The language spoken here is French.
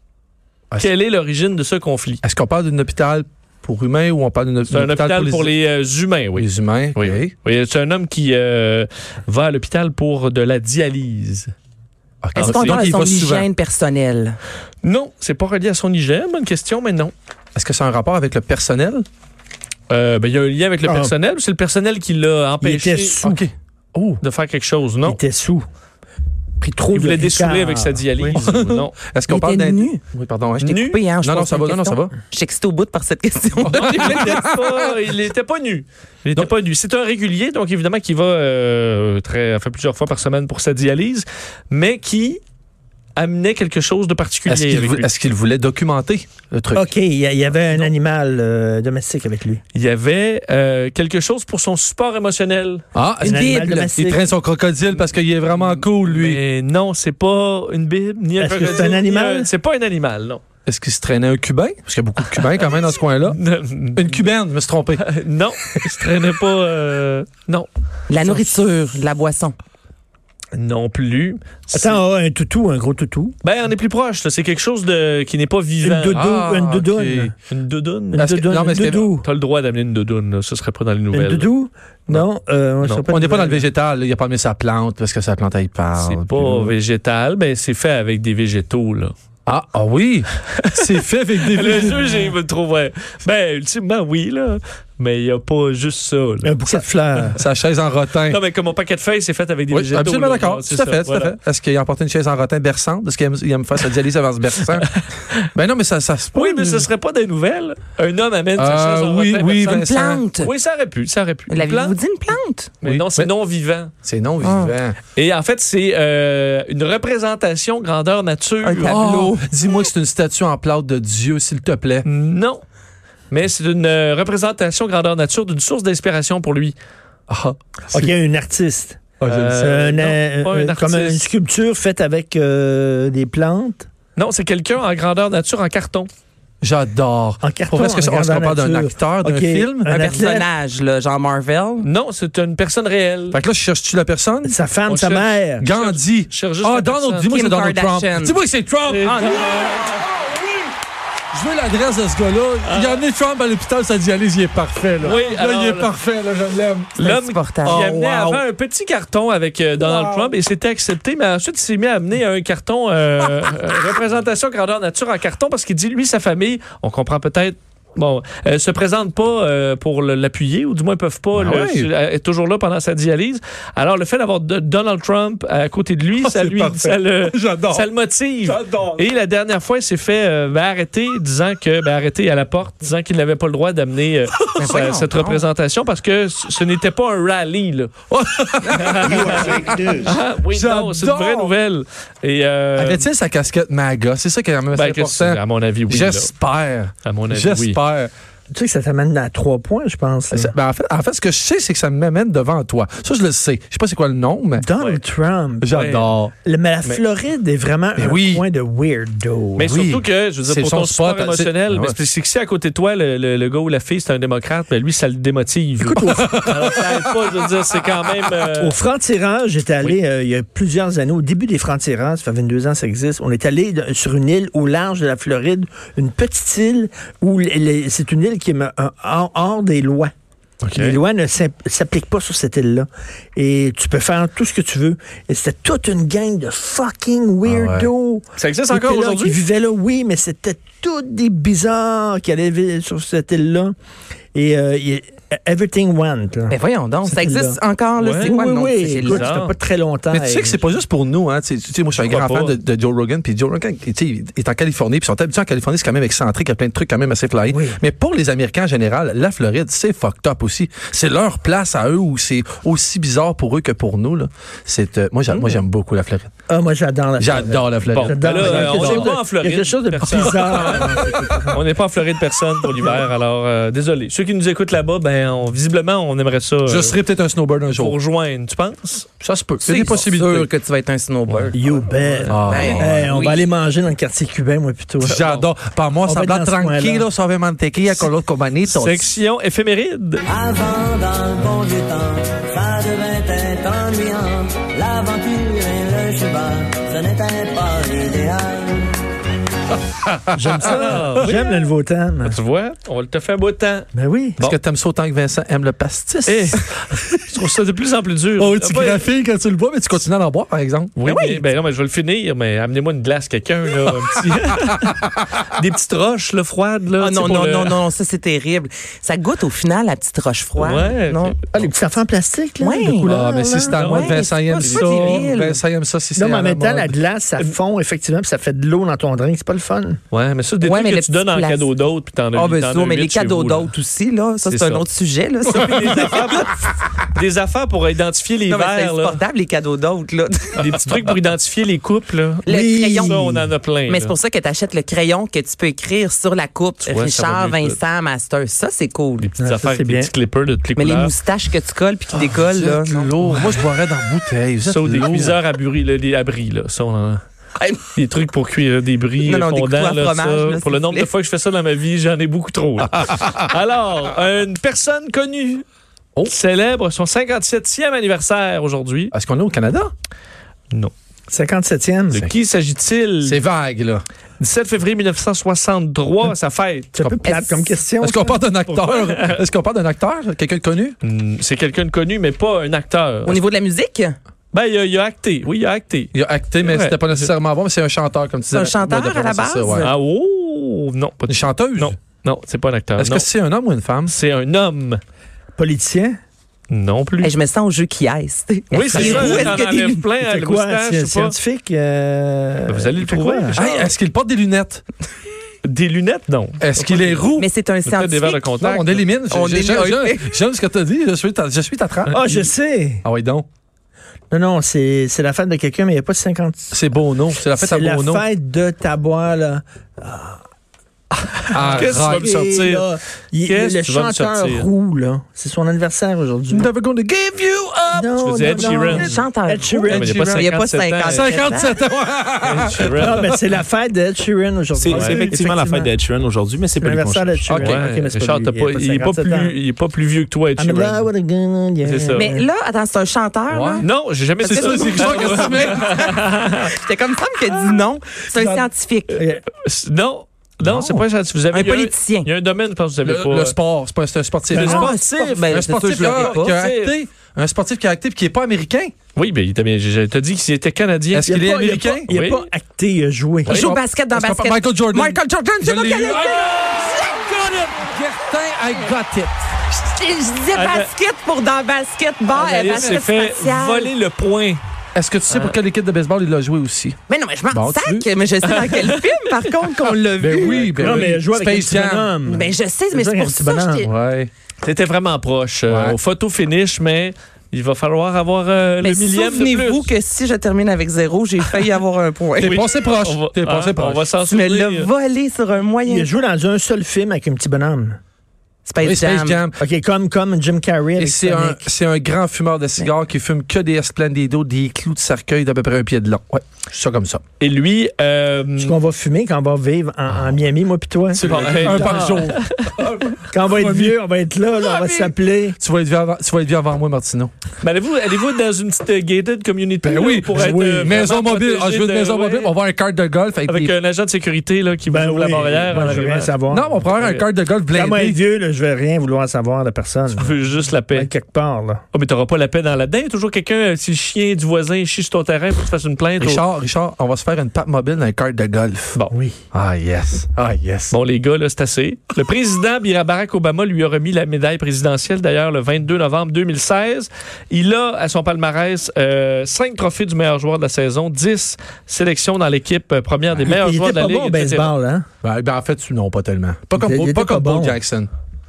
Ah, c'est- Quelle est l'origine de ce conflit? Est-ce qu'on parle d'un hôpital pour humains ou on parle d'un C'est un hôpital pour les euh, humains, oui. les humains? Oui, oui. Oui, c'est un homme qui euh, va à l'hôpital pour de la dialyse. OK. Ah, Est-ce Donc, qu'on parle il de va son souvent. hygiène personnelle? Non, c'est pas relié à son hygiène, bonne question, mais non. Est-ce que c'est un rapport avec le personnel? Euh, ben, Il y a un lien avec le Ah. personnel, ou c'est le personnel qui l'a Il empêché était sous. OK. Oh. de faire quelque chose, Il non? était sous. Pris trop Il de voulait Ricard. dessouler avec sa dialyse, ou non? Est-ce Il qu'on parle était d'un... nu. Oui, pardon. hein, je t'ai- Nu? Coupé, hein, je Non, non, pose ça une va, non, non, question. ça va. Je suis excitée au bout par cette question. Il était pas- il n'était pas nu. Il n'était pas nu. C'est un régulier, donc évidemment qui va euh, très, enfin, plusieurs fois par semaine pour sa dialyse, mais qui amenait quelque chose de particulier. Est-ce qu'il avec vou- lui. est-ce qu'il voulait documenter le truc? OK, il y, a- il y avait un animal euh, domestique avec lui. Il y avait euh, quelque chose pour son support émotionnel. Ah, Un une animal Bible. domestique. Il traîne son crocodile parce qu'il est vraiment cool, lui. Mais non, c'est pas une bible ni Est-ce que c'est crocodile, un ni euh, animal? C'est pas un animal, non. Est-ce qu'il se traînait un Cubain? Parce qu'il y a beaucoup de Cubains quand même dans ce coin-là. Une Cubaine, je me suis trompé. non, il se traînait pas. euh, non, La nourriture, la boisson. non plus. C'est- Attends, ah, un toutou, un gros toutou. Ben, on est plus proche. là. C'est quelque chose de qui n'est pas vivant. Une doudou, Ah, une doudoune. ok. Une doudoune. Parce que- doudoune, non, mais une c'est- doudoune. T'as le droit d'amener une doudoune. là. Ce serait pas dans les Une nouvelles. doudou? Non, euh, on Non. sera On n'est pas dans le nouvelles. végétal. là. Il a pas mis sa plante parce que sa plante, elle parle. C'est Ah, Puis pas là- végétal, mais c'est fait avec des végétaux. Là. Ah, ah oui! C'est fait avec des Le végétaux. jeu, j'ai me trouvé. Ben, ultimement, oui, là. Mais il n'y a pas juste ça. là. Un bouquet de fleurs. Sa chaise en rotin. Non, mais comme mon paquet de feuilles, c'est fait avec des Oui, végétaux. absolument là. Non, d'accord. Tout c'est ça, à fait, tout à voilà. fait. Est-ce qu'il a emporté une chaise en rotin berçante? Est-ce qu'il aime, il aime faire sa dialyse avant ce berçant? ben non, mais ça, ça se peut. Oui, mais ce serait pas des nouvelles. Un homme amène sa Ah, chaise en oui, rotin, oui, personne- Vincent. Plante. Oui, ça aurait pu, ça aurait pu. Une L'avez-vous plante, dit une plante? mais Oui. non, c'est Mais- non vivant. C'est non vivant. Et en fait, c'est euh, une représentation grandeur nature. Un tableau. Oh, Dis-moi que c'est une statue en plâtre de Dieu, s'il te plaît. Non. Mais c'est une euh, représentation grandeur nature d'une source d'inspiration pour lui. Ah, OK, un artiste. Euh, C'est un, non, euh, pas euh, un artiste. comme une sculpture faite avec euh, des plantes. Non, c'est quelqu'un en grandeur nature en carton. J'adore. En carton, Pour vrai, est-ce que en ça- est-ce qu'on grandeur parle d'un nature. acteur, d'un OK, film? un Un athlète. personnage, là, genre Marvel. Non, c'est une personne réelle. Fait que là, je cherche-tu la personne? Sa femme, On sa cherche. mère. Gandhi. Je cherche juste Ah, la Donald, personne. dis-moi que Kim c'est Donald Kardashian. Trump. Dis-moi que c'est Trump. C'est Ah, non. Je veux l'adresse de ce gars-là. Il a amené Trump à l'hôpital, sa dialyse, il est parfait. Là, Oui, là alors, il est là- parfait, là, je l'aime. L'homme qui insupportable. Oh, amenait wow. avant un petit carton avec euh, Donald Trump et c'était accepté, mais ensuite il s'est mis à amener un carton euh, euh, représentation grandeur nature en carton parce qu'il dit lui sa famille, on comprend peut-être. Bon, euh, se présente pas euh, pour le- l'appuyer ou du moins peuvent pas Ben le- ouais. su- euh, est toujours là pendant sa dialyse. Alors le fait d'avoir de- Donald Trump à côté de lui, Oh, ça c'est lui parfait. ça le J'adore. ça le motive. J'adore. Et la dernière fois, il s'est fait euh, ben, arrêter, disant que ben, arrêter à la porte, disant qu'il n'avait pas le droit d'amener euh, Mais sa- voyons cette donc. représentation parce que c- ce n'était pas un rallye. Là. Ah, oui, non, c'est une vraie J'adore. nouvelle. Et euh, Avait-il sa casquette MAGA? Ah, C'est ça qui est quand même ben, assez que c'est- à important. mon avis, oui. là. J'espère. À mon avis, oui. J'espère. Tu sais que ça t'amène à trois points, je pense. là. Ça- ben, en, fait, en fait, ce que je sais, c'est que ça m'amène devant toi. Ça, je le sais. Je sais pas c'est quoi le nom, mais Donald Trump. j'adore. Le- mais la Mais- Floride est vraiment Mais un oui. point de weirdo. Mais Oui. surtout que, je veux C'est dire, pour son ton sport spot, c'est- émotionnel, Ah mais ouais. c'est- c'est que si à côté de toi, le, le- le gars ou la fille, c'est un démocrate, ben lui, ça le démotive. Alors, ça aide pas, je veux dire, c'est quand même... euh, Au franc-tirage, j'étais allé euh, il y a plusieurs années, au début des francs-tirages, ça fait 22 ans que ça existe, on est allé de- sur une île au large de la Floride, une petite île où les- les- c'est une île qui est me- euh, hors, hors des lois. Les lois ne s'im- s'appliquent pas sur cette île-là. Et tu peux faire tout ce que tu veux. Et c'était toute une gang de fucking weirdos. Ah Ça existe Qui encore étaient là, aujourd'hui? Qui vivaient là, oui, mais c'était tous des bizarres qui allaient vivre sur cette île-là. Et euh, il- everything went. là. Ben voyons donc, C'est ça existe là. encore, là. Ouais. c'est quoi oui, le nom oui, de ces écoute, gens-là? ça fait pas très longtemps. Mais tu sais que c'est pas juste pour nous, hein. Tu sais, tu sais, moi, je suis un Pourquoi grand fan pas? de, de Joe Rogan, puis Joe Rogan, tu sais, il est en Californie, puis ils sont habitués en Californie, c'est quand même excentrique, il y a plein de trucs quand même assez flyés. Oui. Mais pour les Américains en général, la Floride, c'est fucked up aussi. C'est leur place à eux où c'est aussi bizarre pour eux que pour nous, là. C'est, euh, moi, j'a- moi, j'aime beaucoup la Floride. Ah, moi, j'adore la J'adore la Floride. Bon. Floride. J'adore Ben là, la Floride. on Quelque n'est chose pas en de- Floride, Quelque chose de personne. bizarre. On n'est pas en Floride personne pour l'hiver, alors euh, désolé. Ceux qui nous écoutent là-bas, ben on- visiblement, on aimerait ça euh, Je serai peut-être un snowboard un pour jour. rejoindre, tu penses? Ça se peut. C'est C'est des sûr possibilités. que tu vas être un snowboard. you bet. Ah, Ben, Hey, on oui. va aller manger dans le quartier cubain, moi, plutôt. Euh, J'adore. Par moi, On ça va va être dans ce coin-là. tranquille, sauver mantequilla con los cobanitos. Section éphéméride. Avant dans le bon vieux temps, fin de vingt ennuyant, l'aventure et le cheval, ce n'était pas l'idéal. J'aime ça. J'aime le nouveau thème. Tu vois, on le te fait un beau temps. Ben oui. Est-ce que t'aimes ça autant que Vincent aime le pastis? Eh, je trouve ça de plus en plus dur. Oh, Ah, tu ben, graphies quand tu le bois, mais tu continues à l'en boire, par exemple. Oui, mais- ben non, mais je vais le finir, mais amenez-moi une glace, quelqu'un, là, un petit- Des petites roches, là, froides, là. Ah tu sais, non, pour non, le- non, non, ça c'est terrible. Ça goûte au final la petite roche froide. Ouais. non? Ah, les petits affaires en plastique, là. Ouais. de couleur, Ah, mais là. si c'est en Ouais, mode, Vincent c'est aime pas- c'est ça. pas débile. Vincent aime ça si c'est Non, mais à en même temps, la mode. glace, ça fond, effectivement, puis ça fait de l'eau dans ton drink. C'est pas le fun. Ouais, mais ça, c'est des Ouais, trucs mais que le tu donnes petit en plastique. cadeau d'autre, puis t'en as Ah, huit- ben t'en ça, as mais huit les chez cadeaux vous, là. d'autres aussi, là. Ça, C'est c'est un ça. autres sujet, là. ça. Des affaires- des affaires pour identifier les Non, mais c'est verres, là. insupportable, les cadeaux d'autres, là. des petits trucs pour identifier les coupes. Là. Le crayon. Ça, on en a plein. Mais là. c'est pour ça que tu achètes le crayon que tu peux écrire sur la coupe. vois, ça Richard, va mieux, tout. Vincent, Master. Ça, c'est cool. Les petites Ah, ça, affaires, c'est des bien. petits clippers de toutes les Mais les couleurs. Ah, moustaches que tu colles puis qui décollent, là. Vous êtes lourd. Moi, je boirais dans la bouteille. Vous êtes Ça, ou des lourd. cuiseurs à bris, là, les abris, là. Ça, on en a. Hey. Des trucs pour cuire des bris Non, non, des fondants, couteaux à là, fromage, ça. là, Pour s'il le vous nombre de plaît. fois que je fais ça dans ma vie, j'en ai beaucoup trop. là. Alors, une personne connue Oh. célèbre son 57e anniversaire aujourd'hui. Est-ce qu'on est au Canada? 57e. De qui s'agit-il? C'est vague, là. 17 février Hmm. 1963, sa fête. C'est un peu plate comme question. Est-ce qu'on parle d'un acteur? Est-ce qu'on parle d'un acteur? Quelqu'un de connu? Hmm, C'est quelqu'un de connu, mais pas un acteur. Au niveau de la musique, Ben, il a, il a acté. Oui, il a acté. Il a acté, mais Ouais. c'était pas nécessairement bon, mais c'est un chanteur, comme tu disais. un chanteur Ouais, de à la prononcer base? ouais. Ah, oh! Non, pas Une du chanteuse? Non. Non, c'est pas un acteur. Est-ce Non. que c'est un homme ou une femme? c'est un homme? Politicien? Non plus. Hey, je me sens au jeu qui est. Oui, c'est Les ça. roues, il est-ce en que des- enlève plein à C'est la quoi? Eh, moustache, je C'est sais pas. Ben, scientifique? euh, Vous allez le fait trouver. quoi? Richard. Hey, est-ce qu'il porte des lunettes? Des lunettes, non. Est-ce qu'il est roux? Mais c'est un Peut-être des verres de scientifique. Non, contact. on élimine. On J'ai- j'ai- élimine. j'ai- J'aime ce que tu as dit. Je suis ta, je suis ta trappe. Ah, je sais. Ah oui, donc. Non, non, c'est c'est la fête de quelqu'un, mais il n'y a pas 50. C'est Bono. C'est la fête à C'est la Bono. fête de Tabois, là. Ah, Qu'est-ce que tu vas rock. me sortir? là, il- Qu'est-ce le que tu vas me chanteur sortir? roux, là. C'est son anniversaire aujourd'hui. Never gonna give you up. Non, Tu veux non, dire Ed non. Sheeran? Chanteur. Ed Sheeran. Non, mais il y a pas Il y a pas 57 ans. 57 ans. Ed Sheeran. Non, mais Ah, ben, c'est la fête d'Ed Sheeran aujourd'hui. C'est c'est effectivement la fête d'Ed Sheeran aujourd'hui, mais c'est C'est pas lui qu'on l'anniversaire d'Ed cherche. Sheeran. Ouais, Ok, mais c'est Richard, lui. t'as pas- il est pas 57 ans. plus- il est pas plus vieux que toi, Ed I'm in love Sheeran. with a gun, hein, yeah. C'est ça. Mais là, attends, c'est un chanteur. là. Non, j'ai jamais dit ça. C'est ça, c'est que je vois que tu mets. J'étais comme ça qui a dit non. C'est un scientifique. Euh, Non, non, c'est pas ça. Vous avez Un il y a politicien. Il y a un domaine, je pense que vous avez Le pas. euh, le sport. C'est pas- C'est un sportif. Le Non. sport. Ah, sportif. ben, Un c'est sûr, sportif je qui l'aurais a pas. qui a acté. Un sportif qui a acté puis qui n'est pas américain. Oui, mais il t'a bien- j'ai- j'ai- t'as dit qu'il était canadien. Est-ce qu'il il est a pas- américain? Il n'a Oui. pas acté, il a joué. Il joue au bon. basket dans Est-ce qu'on basket. parle Michael Jordan. Michael Jordan, Je c'est moi l'ai qui allais eu. le Gertin, I got it. Je disais basket pour dans basket bar. Anaïs s'est basket fait spatial. voler le point. Est-ce que tu sais pour quelle équipe de baseball il a joué aussi? Mais non, mais je m'en Bon, tu sac. Mais je sais dans quel film, par contre, qu'on l'a vu. Ben oui, ben Non, oui. mais il a joué avec un Space petit Jam. bonhomme. Ben, je sais, mais C'est c'est un pour petit ça que hein. bonhomme. je t'ai- Ouais. C'était vraiment proche. euh, Ouais. Au photo finish, mais il va falloir avoir euh, Mais le millième de plus. Ben, souvenez-vous que si je termine avec zéro, j'ai failli avoir un point. T'es passé proche. On va, T'es passé hein, on proche. va s'en Tu me souvenir. l'as volé sur un Il a moyen. joué dans un seul film avec un petit bonhomme. Oui, Space Space Jam. Jam. OK, comme, comme Jim Carrey Et avec c'est un, Sonic. c'est un grand fumeur de cigares qui fume que des Esplendido, des clous de cercueil d'à peu près un pied de long. Ouais, c'est ça comme ça. Et lui, euh, Ce qu'on va fumer quand on va vivre en, en Miami, moi pis toi. bon. ben, Hey, un par jour. Quand on va être vieux, on va être là, là, on va s'appeler. tu, vas être vieux avant, tu vas être vieux avant moi, Martino. mais allez-vous allez-vous dans une petite euh, gated community Ben là, pour être euh, maison vraiment mobile. Ah, je veux une protégé de- maison mobile. ouais, On va avoir un carte de golf avec, avec euh, des... un agent de sécurité là, qui vous Ben ouvre oui, la barrière. en moi, je veux arrivant. rien savoir. Non, on va prendre un carte de golf Quand on va blindé. être vieux, là, je vais rien vouloir savoir de personne. Tu veux juste la Je vais paix. être quelque part, là. Oh, mais t'auras pas la paix dans la dent. Il y a toujours quelqu'un, euh, si le chien du voisin chie sur ton terrain pour que tu fasses une plainte. Richard, Richard, on va se faire une patte mobile dans un carte de golf. Bon. Oui. Ah, yes. Ah, yes. Bon, les gars, là, c'est assez. Le président Bira- Barack Obama lui a remis la médaille présidentielle, d'ailleurs, le 22 novembre 2016. Il a, à son palmarès, euh, cinq trophées du meilleur joueur de la saison, 10 sélections dans l'équipe euh, première des meilleurs Ah, il joueurs était de la pas Ligue. bon au etc. baseball, hein? Ben, ben, en fait, tu- non, pas tellement. Pas Il comme, était- il pas, était comme pas Bo bon. Jackson.